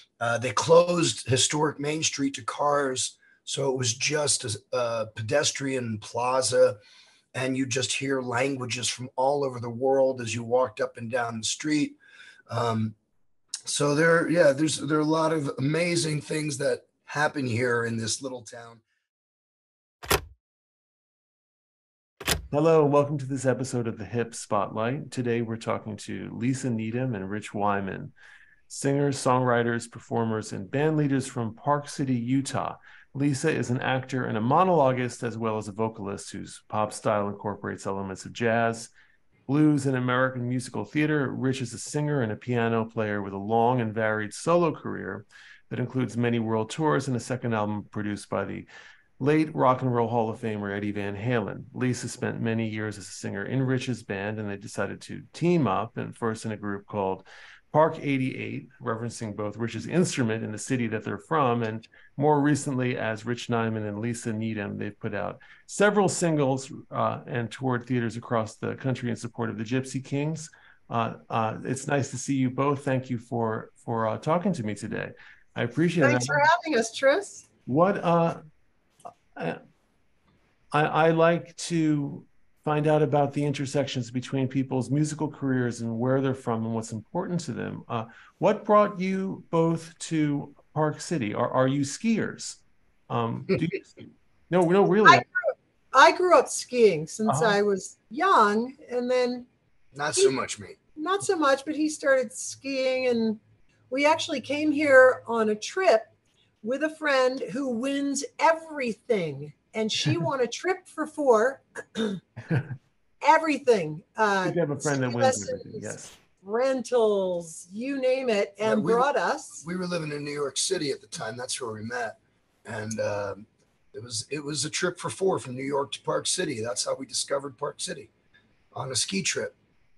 Uh, they closed historic Main Street to cars, so it was just a, a pedestrian plaza, and you just hear languages from all over the world as you walked up and down the street. Um, so there, yeah, there's there are a lot of amazing things that happen here in this little town. Hello, welcome to this episode of the Hip Spotlight. Today we're talking to Lisa Needham and Rich Wyman, singers, songwriters, performers, and band leaders from Park City, Utah. Lisa is an actor and a monologuist, as well as a vocalist whose pop style incorporates elements of jazz, blues, and American musical theater. Rich is a singer and a piano player with a long and varied solo career that includes many world tours and a second album produced by the late Rock and Roll Hall of Famer Eddie Van Halen. Lisa spent many years as a singer in Rich's band, and they decided to team up, and first in a group called Park 88, referencing both Rich's instrument and the city that they're from, and more recently as Rich Wyman and Lisa Needham. They've put out several singles uh, and toured theaters across the country in support of the Gypsy Kings. Uh, uh, it's nice to see you both. Thank you for for uh, talking to me today. I appreciate Thanks it. Thanks for having us, Tris. What uh, I, I like to find out about the intersections between people's musical careers and where they're from and what's important to them. Uh, what brought you both to Park City? Are are you skiers? Um, do you, no, no, really. I I grew up skiing since Uh-huh. I was young, and then Not so much me. not so much, but he started skiing, and we actually came here on a trip with a friend who wins everything, and she won a trip for four. everything. Uh, you have a friend that ski wins everything. lessons, Yes. rentals, you name it, Yeah, and we- brought us. we were living in New York City at the time. That's where we met, and um, it was it was a trip for four from New York to Park City. That's how we discovered Park City on a ski trip.